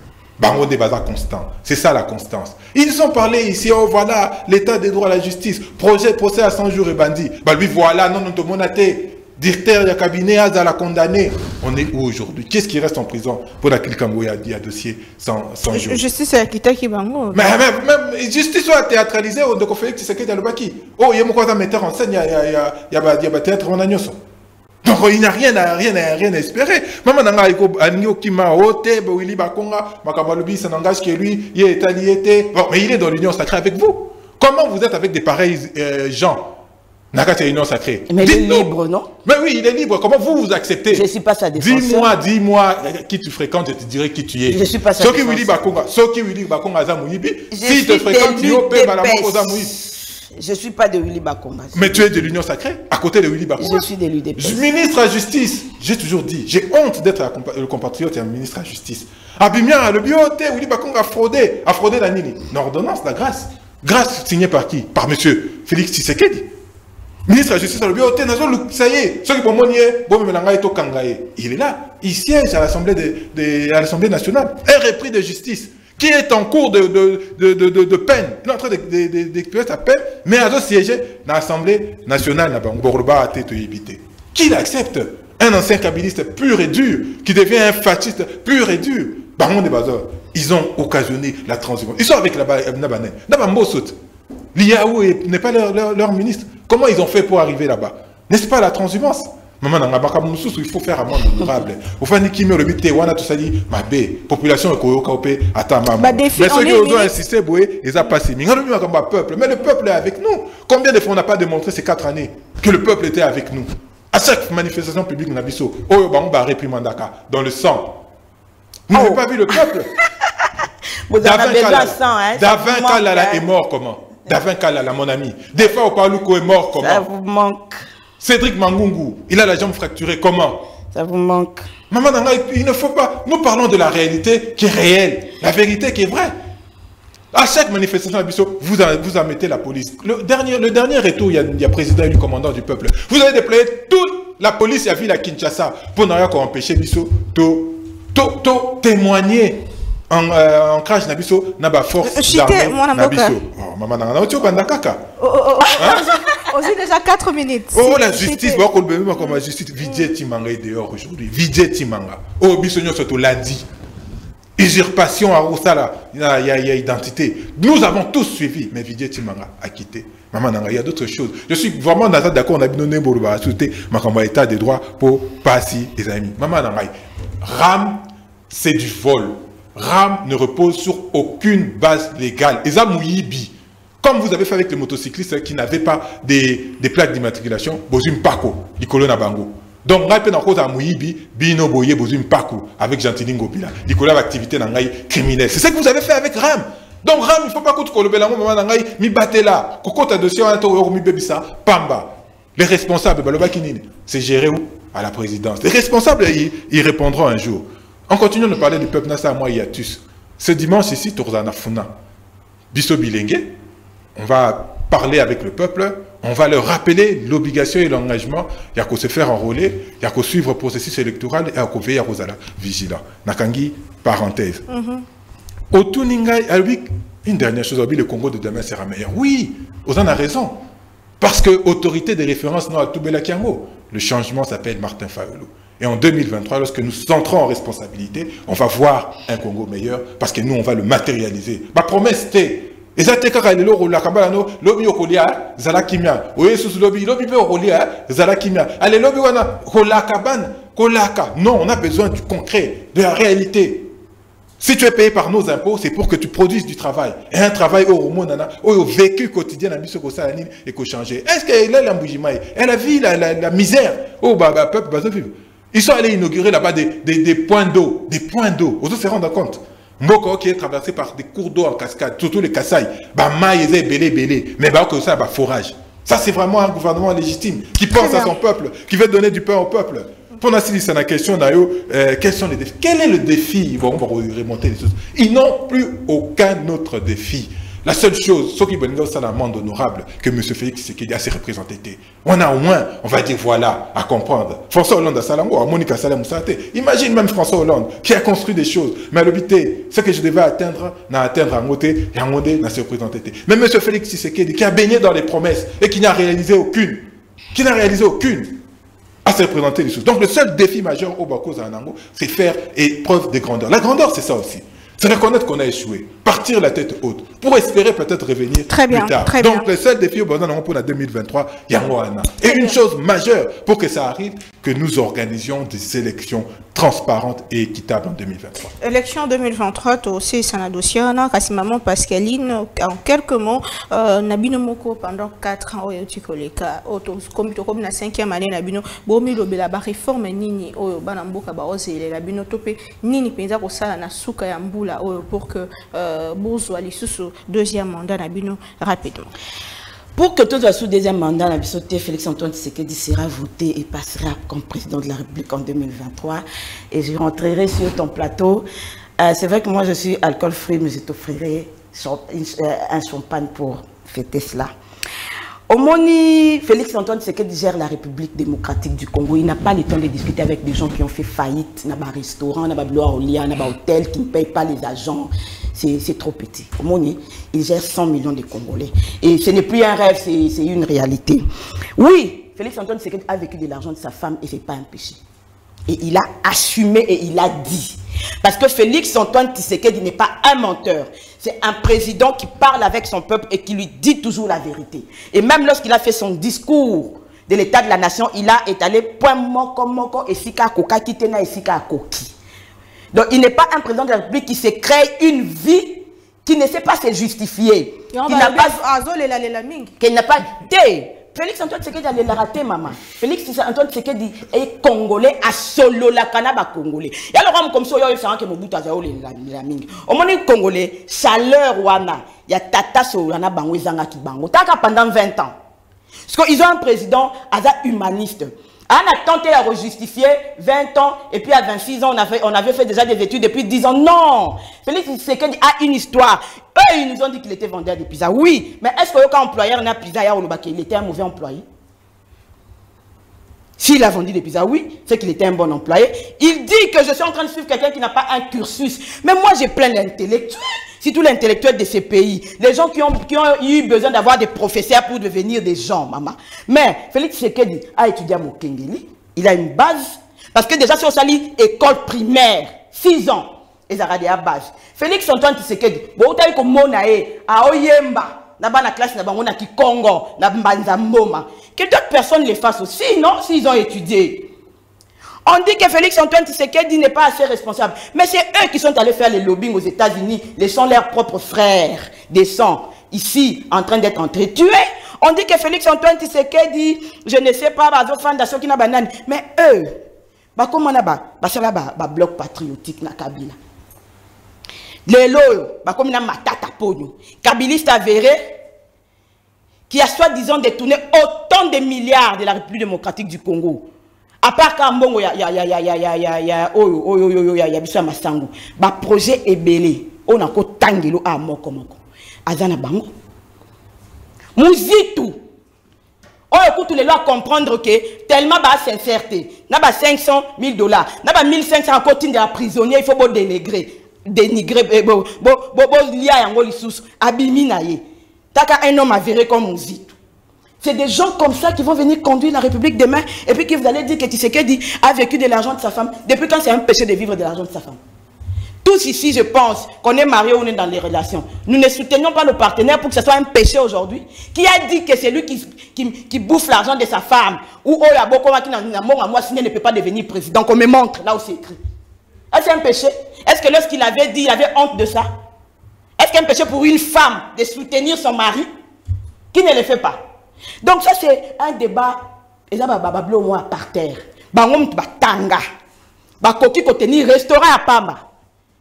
Bango de baza constant. C'est ça la constance. Ils ont parlé ici, oh voilà, l'état des droits à la justice, projet, procès à 100 jours et bandit. Bah lui voilà, non, non, tout le monde a été. Directeur du cabinet à la condamné. On est où aujourd'hui Qu'est-ce qui reste en prison pour la Kilkambo il y a dossier sans, sans jours Justice, Akita qui bango. Mais même, justice soit théâtralisée, on doit faire que c'est baki. Oh, il y a mon metteur en scène, il y a, il y a, il y a, il y a, théâtre en. Donc il n'a rien à rien à rien à espérer. Maman nanga iko anio kima ote bakonga makabalobi ça n'engage que lui, il est allié Bon, mais il est dans l'union sacrée avec vous. Comment vous êtes avec des pareils euh, gens? Nakati union sacrée. Mais il est libre, non? Mais oui, il est libre. Comment vous vous acceptez? Je ne suis pas sa défenseur. Dis-moi, dis-moi qui tu fréquentes, je te dirai qui tu es. Je ne suis pas sa défenseur. Soki Willy Bakonga, Soki Willy Bakonga Azamounibi, si te fréquentes, tu es Azamounibi. Je ne suis pas de Willy Bakonga. Mais tu es de l'Union sacrée, à côté de Willy Bakonga. Je suis de l'UDP. Ministre à justice, j'ai toujours dit, j'ai honte d'être le compatriote et un ministre à justice. Abimia, le bioté, Willy Bakonga a fraudé. A fraudé la nini L'ordonnance, la grâce. Grâce signée par qui? Par monsieur Félix Tshisekedi. Ministre la Justice, le bioté, ça y est, ceux qui bon, il est là. Il siège à l'Assemblée nationale. Un repris de justice qui est en cours de, peine, il est en train sa peine, mais à siéger dans l'Assemblée nationale, qui l'accepte? Un ancien kabyliste pur et dur, qui devient un fasciste pur et dur. Ils ont occasionné la transhumance. Ils sont avec la Nabane. Nabambosut. L'IAO n'est pas leur ministre. Comment ils ont fait pour arriver là-bas? N'est-ce pas la transhumance? Maman nanga baka mususu il faut faire amende honorable. Ofani kimi le bité wana tout ça dit mabe population ekoyoka opé ata mama. Mais ceux qui ont insisté boé ils a passé. Mais ngalo makamba peuple mais le peuple est avec nous. Combien de fois on n'a pas démontré ces quatre années que le peuple était avec nous? À chaque manifestation publique na biso oyo bango ba réprimandaka dans le sang. Vous n'avez oh. pas vu le peuple? De sang hein. Davin Kalala est mort comment? Davin Kalala mon ami. Des fois Opaluko est mort comment? Ça vous manque. Cédric Mangungu, il a la jambe fracturée. Comment? Ça vous manque. Maman, il ne faut pas. Nous parlons de la réalité qui est réelle, la vérité qui est vraie. À chaque manifestation vous, vous en mettez la police. Le dernier, le dernier retour, il y, a, il y a président et le commandant du peuple. Vous avez déployé toute la police à ville à Kinshasa pour n'avoir qu'à empêcher Bissot de témoigner en euh, ancrage na biso na ba force Euh, d'armée na biso oh mama nanga kaka Oh, oh, oh, oh, aussi déjà 4 minutes. Oh, la justice, bah, on peut comme la justice. Vijay Timanga est dehors aujourd'hui. Vijay Timanga. Oh, Bissonio surtout l'a dit. Usurpation à Roussala, il y a, y a- identité. Nous avons tous suivi, mais Vijay Timanga a quitté. Maman il y a d'autres choses. Je suis vraiment d'accord, on a donné pour le souhaiter ma état des droits pour passer les amis. Maman RAM, c'est du vol. RAM ne repose sur aucune base légale. Et ça, Mouyibi. Comme vous avez fait avec les motocyclistes qui n'avaient pas des, plaques d'immatriculation, Bozum Paco, Nicolo Nabango. Donc, pe na cause à Bino Boye, Bozum Paco, avec Gentilingo Bila. Nicolo l'activité na ngai criminelle. C'est ce que vous avez fait avec RAM. Donc, RAM, il ne faut pas que tu colobes la maman na ngai, mi batte là. Koko ta dossier, on a to mi bebisa, pamba. Les responsables, c'est géré où? À la présidence. Les responsables, ils, ils répondront un jour. En continuant de parler du peuple Nassa, moi, Yatus. Ce dimanche ici, Tourzana Funa. Bisso Bilengue, on va parler avec le peuple, on va leur rappeler l'obligation et l'engagement, il y a qu'à se faire enrôler, il y a qu'à suivre le processus électoral et à qu'à veiller à Rosala, vigilant. Nakangi, parenthèse. Au Tuningai, ah oui, une dernière chose, le Congo de demain sera meilleur. Oui, en a raison. Parce que autorité de référence, non, à Toubela Kiango, le changement s'appelle Martin Fayoulou. Et en 2023, lorsque nous entrons en responsabilité, on va voir un Congo meilleur parce que nous, on va le matérialiser. Ma promesse, c'était eza okolia zala non on a besoin du concret de la réalité si tu es payé par nos impôts, c'est pour que tu produises du travail. Et un travail au Romonana, au vécu quotidien, qu'au changer. Est-ce qu'elle a la, Ils sont allés inaugurer là-bas des, points d'eau. Des points d'eau. Se rendre. Mboko qui est traversé par des cours d'eau en cascade, surtout les Kassai. Bah, maïs belé, belé. Mais bah, que ça, bah, forage. Ça, c'est vraiment un gouvernement légitime qui pense à son peuple, qui veut donner du pain au peuple. Pour c'est la question d'ailleurs, quels sont les défis? Quel est le défi? Remonter les choses. Ils n'ont plus aucun autre défi. La seule chose, ce qui est c'est l'amende honorable que M. Félix Tshisekedi a ses représentés. On a au moins, on va dire voilà, à comprendre. François Hollande a Salango, Monica Salam Imagine même François Hollande qui a construit des choses. Mais à l'hôpital, ce que je devais atteindre, n'a atteindre à côté, et à côté, n'a se représenté. Mais M. Félix Tshisekedi qui a baigné dans les promesses et qui n'a réalisé aucune, qui n'a réalisé aucune à se représenter les choses. Donc le seul défi majeur au Bako Zanango, c'est faire preuve de grandeur. La grandeur, c'est ça aussi. C'est reconnaître qu'on a échoué, partir la tête haute, pour espérer peut-être revenir très bien, plus tard. Très Donc bien. le seul défi au Bananango pour la 2023, il y a Moana. Et une chose majeure pour que ça arrive, que nous organisions des élections transparentes et équitables en 2023. Élection 2023 aussi ça dossier na kasi maman Pascaline en quelques mots euh, Nabino Moko pendant 4 ans comme comme na 5e année Nabino bomi lobela ba réforme nini oyo bana mboka ba ozele Nabino topé nini penza ko sala na suka ya mbula oyo pour que euh, bozwa lisusu deuxième mandat Nabino rapidement Pour que tout sous deuxième mandat, la Bissoté Félix Antoine Tshisekedi sera voté et passera comme président de la République en 2023. Et je rentrerai sur ton plateau. Euh, c'est vrai que moi je suis alcool free, mais je t'offrirai un champagne pour fêter cela. Au Moni, Félix Antoine Tshisekedi gère la République démocratique du Congo. Il n'a pas le temps de discuter avec des gens qui ont fait faillite, dans un restaurant, dans un lia, dans un hôtel, qui ne payent pas les agents. C'est trop petit. Au Moni, il gère 100 millions de Congolais. Et ce n'est plus un rêve, c'est une réalité. Oui, Félix Antoine Tshisekedi a vécu de l'argent de sa femme et ce n'est pas un péché. Et il a assumé et il a dit. Parce que Félix Antoine Tshisekedi n'est pas un menteur. C'est un président qui parle avec son peuple et qui lui dit toujours la vérité. Et même lorsqu'il a fait son discours de l'état de la nation, il a étalé point moko moko et sika koka kitena et sika koki. Donc il n'est pas un président de la République qui s'est créé une vie qui ne sait pas se justifier. Qui n'a pas... Qui n'a pas... Félix Antoine Tshisekedi alelaka te mama Félix Antoine Tshisekedi est congolais asololaka na bacongolais yaloka mokomisi oyo oyebisaka mobutu aza olela mingi omoni congolais chaleur wana. Ya tata solola na bango ezangaki bango. Taka pendant 20 ans. Parce qu'ils ont un président humaniste on a tenté à rejustifier 20 ans et puis à 26 ans, on avait, on avait fait déjà des études depuis 10 ans. Non Félix Tshisekedi a une histoire. Eux, ils nous ont dit qu'il était vendeur de pizza. Oui, mais est-ce que quand employeur n'a pizza, il était un mauvais employé S'il a vendu des pizzas, oui, c'est qu'il était un bon employé. Il dit que je suis en train de suivre quelqu'un qui n'a pas un cursus. Mais moi, j'ai plein d'intellectuels. Si tous les de ces pays, les gens qui ont, eu besoin d'avoir des professeurs pour devenir des gens, maman. Mais Félix Sekedi a étudié à Mokengeli. Il a une base. Parce que déjà, si on s'allie école primaire, 6 ans, ils ont base. Félix Antoine Tshisekedi, bon, tu as à Oyemba na bana classe na bango Kikongo. Que d'autres personnes les fassent aussi, non S'ils ont étudié. On dit que Félix Antoine Tshisekedi n'est pas assez responsable. Mais c'est eux qui sont allés faire les lobbying aux États-Unis, laissant leurs propres frères des sangs ici en train d'être entretués. On dit que Félix Antoine Tshisekedi, je ne sais pas. Mais eux, bah comment na ba, bah ça là ba bloc patriotique na Kabila lelo oyo bakomi na matata pogno kabiliste avéré qui a soi-disant détourné autant de milliards de la République démocratique du Congo. À part Kambongo, il y a un Le projet est belé. On a encore tangelo à mort comme encore. Azana Bango. Mouzitou. On écoute les lois comprendre que tellement bas sincérité. N'a pas 500 000 dollars. N'a pas 1500 encore de prisonnier. Il faut dénigrer dénigrer, bon, bon, bon, bon, liya yango lisusu, abimi. Taka un homme avéré comme Muzitu. C'est des gens comme ça qui vont venir conduire la République demain et puis qui vous allez dire que Tshisekedi a vécu de l'argent de sa femme. Depuis quand c'est un péché de vivre de l'argent de sa femme Tous ici, je pense qu'on est mariés ou on est dans les relations. Nous ne soutenons pas nos partenaires pour que ce soit un péché aujourd'hui. Qui a dit que c'est lui qui, qui, qui bouffe l'argent de sa femme ou oh, a beaucoup qui n'a moi signé ne peut pas devenir président qu'on me montre là où c'est écrit. Est-ce un péché Est-ce que lorsqu'il avait dit, il avait honte de ça Est-ce qu'un péché pour une femme de soutenir son mari qui ne le fait pas donc ça c'est un débat eza babablo moi par terre. Bango mutu batanga. Bakoki kotenir restaurant ya pamba